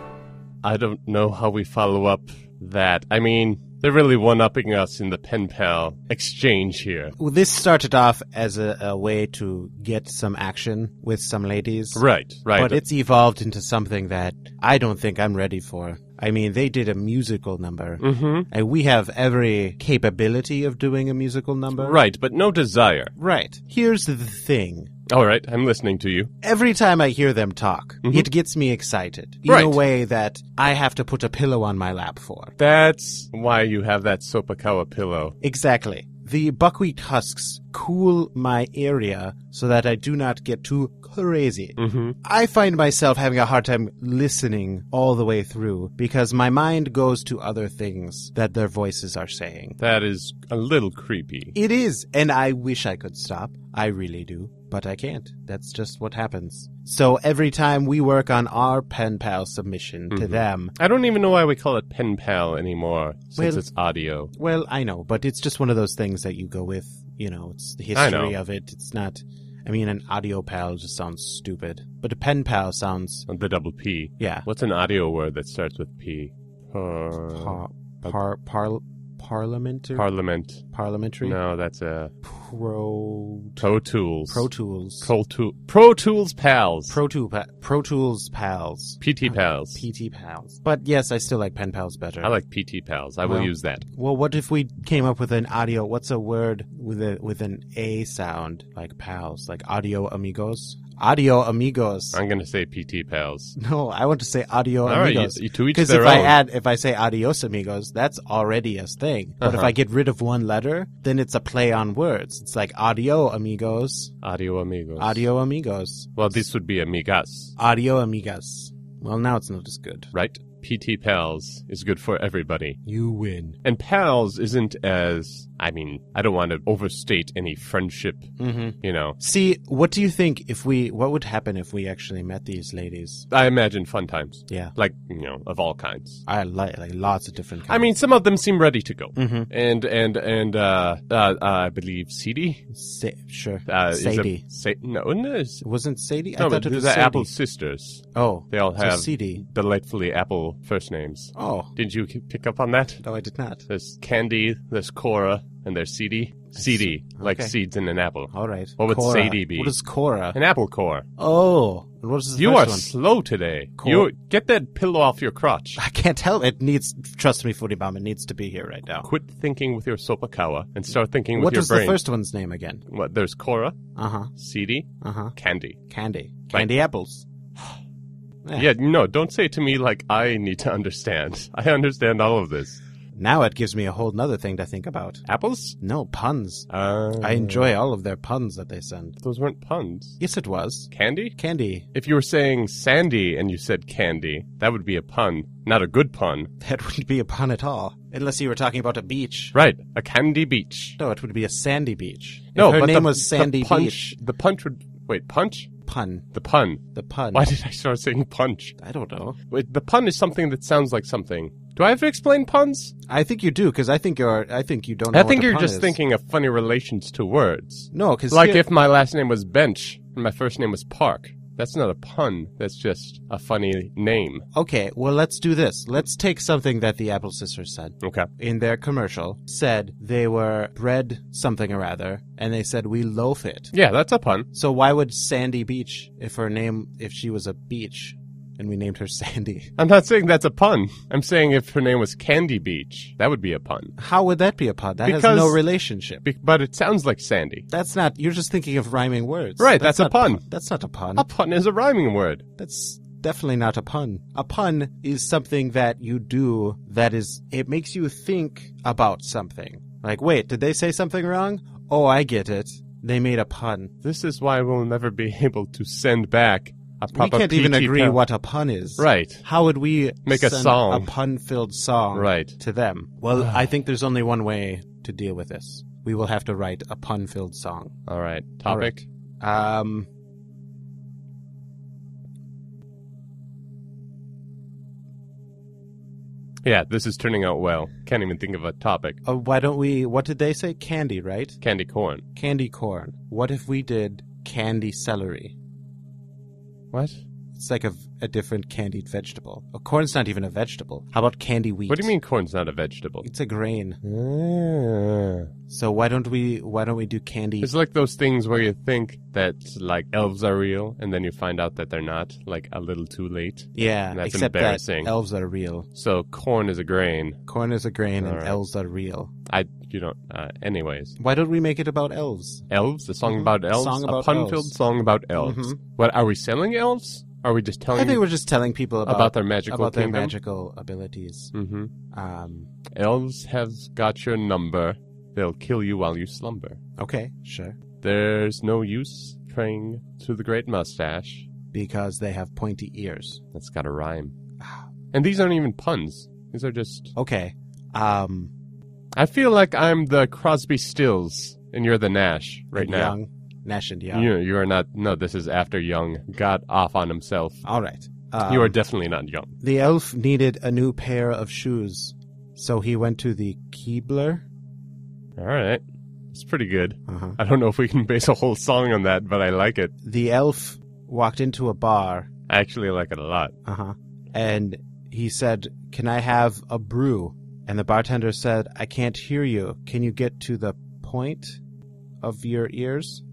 I don't know how we follow up that. I mean, they're really one upping us in the pen pal exchange here. Well, this started off as a, a way to get some action with some ladies. Right, right. But it's evolved into something that I don't think I'm ready for. I mean, they did a musical number. Mm-hmm. And we have every capability of doing a musical number. right, but no desire. Right. Here's the thing. All right, I'm listening to you. Every time I hear them talk, it gets me excited in Mm-hmm. Right. a way that I have to put a pillow on my lap for. That's why you have that Sopakawa pillow. Exactly. The buckwheat husks cool my area so that I do not get too crazy. Mm-hmm. I find myself having a hard time listening all the way through because my mind goes to other things that their voices are saying. That is a little creepy. It is, and I wish I could stop. I really do, but I can't. That's just what happens. So every time we work on our pen pal submission to them, I don't even know why we call it pen pal anymore, since Well- it's audio. Well, I know, but it's just one of those things that you go with. You know, it's the I know. history of it. It's not. I mean, an audio pal just sounds stupid, but a pen pal sounds. The double P. Yeah. What's an audio word that starts with P? Par- Par, par, par, parliamentary? Parliament. parliamentary? No, that's a Pro, Pro Tools. Pro Tools. Pro, Tool- Pro Tools pals. Pro, Tool pa- Pro Tools pals. PT pals. PT pals. But yes, I still like pen pals better. I like PT pals. I will Well, use that. Well, what if we came up with an audio? What's a word with a with an a sound like pals, like audio amigos? Audio amigos. I'm gonna say PT pals. no, I want to say audio All right, amigos. you- you- to each Because their if I own. add, if I say adios amigos, that's already a thing. But Uh-huh. if I get rid of one letter, then it's a play on words. It's like audio amigos, Audio amigos. audio amigos, Well, this would be amigas, audio amigas. Well, now it's not as good. right? PT pals is good for everybody. You win. And pals isn't as, I mean, I don't want to overstate any friendship, hmm you know. See, what do you think if we? What would happen if we actually met these ladies? I imagine fun times. Yeah. Like, you know, of all kinds. I like like lots of different. Kinds. I mean, some of them seem ready to go. Mhm. And, and, and, uh, uh, uh, I believe CD? Sa- sure. Uh, Sadie. Is a, Sa- no, no, it's, Wasn't Sadie? no, I thought but it was the Sadie. Apple sisters. Oh, They all so have Sadie. delightfully Apple first names. Oh, Did you k- pick up on that? no, I did not. There's Candy, there's Cora, and there's CD. CD, like Okay. seeds in an apple. All right. What would Cora. Sadie be? What is Cora? An apple core. Oh, and what is the You are first one? slow today. Cor- You get that pillow off your crotch. I can't tell. It needs. Trust me, Foodie Bomb. It needs to be here right now. Quit thinking with your sopakawa and start thinking with What your was brain. the first one's name again? What? There's Cora, Uh huh. CD, Uh huh. Candy. Candy. Right. Candy apples. Yeah. Yeah, no, don't say to me like I need to understand. I understand all of this. Now it gives me a whole nother thing to think about. Apples? No puns. Uh, I enjoy all of their puns that they send. Those weren't puns. Yes, it was. Candy? Candy. If you were saying Sandy and you said Candy, that would be a pun, not a good pun. That wouldn't be a pun at all. Unless you were talking about a beach. Right, a candy beach. No, it would be a sandy beach. If No, her but name the, was Sandy the punch, Beach. The punch would wait. Punch Pun. the pun. The pun. Why did I start saying punch? I don't know. Wait, the pun is something that sounds like something. Do I have to explain puns? I think you do because I think you're. I think you don't. Know I what think a you're pun just is. thinking of funny relations to words. No, because Like if my last name was Bench and my first name was Park. That's not a pun. That's just a funny name. Okay, well, let's do this. Let's take something that the Apple Sisters said Okay. in their commercial. Said they were bread something or other, and they said we loaf it. Yeah, that's a pun. So why would Sandy Beach, if her name, if she was a beach, and we named her Sandy, I'm not saying that's a pun. I'm saying if her name was Candy Beach, that would be a pun. how would that be a pun? That has Because- no relationship. Be- but it sounds like Sandy. That's not. You're just thinking of rhyming words. Right, that's a not pun. That's not a pun. A pun is a rhyming word. That's definitely not a pun. A pun is something that you do that is, it makes you think about something. Like, wait, did they say something wrong? Oh, I get it. They made a pun. This is why we'll never be able to send back a proper we can't even PT agree pal. what a pun is. Right. How would we Make a send song. a pun-filled song Right. Ah. to them? Well, I think there's only one way to deal with this. We will have to write a pun-filled song. All right. All Topic. right. Um, Yeah, this is turning out well. Can't even think of a topic. uh, why don't we? What did they say? Candy, right? Candy corn. Candy corn. What if we did candy celery? What? It's like a, a different candied vegetable. A corn's not even a vegetable. How about candy wheat? What do you mean corn's not a vegetable? Ah. It's a grain. So why don't we why don't we do candy? It's like those things where you think that like elves are real, and then you find out that they're not. Like a little too late. yeah, That's except embarrassing. that elves are real. So corn is a grain. Corn is a grain and Alright. elves are real. I you don't. Uh, anyways, Why don't we make it about elves? elves. A song Mhm. about elves. Song a about pun-filled elves. song about elves. Mhm. What are we selling elves? Are we just telling I think we're just telling people about, Oh, about their magical about their kingdom? magical abilities. Mm-hmm. Um, Elves have got your number. They'll kill you while you slumber. okay, sure. There's no use praying to the great mustache. Because they have pointy ears. That's got a rhyme. And these aren't even puns. These are just. Okay. Um, I feel like I'm the Crosby Stills, and you're the Nash right and now. Young, Nash and Young. You, you are not. No, this is after Young got off on himself. All right. Um, you are definitely not Young. The elf needed a new pair of shoes, so he went to the Keebler. All right. It's pretty good. Uh-huh. I don't know if we can base a whole song on that, but I like it. The elf walked into a bar, I actually like it a lot. uh-huh, and he said, Can I have a brew? And the bartender said, I can't hear you. Can you get to the point of your ears?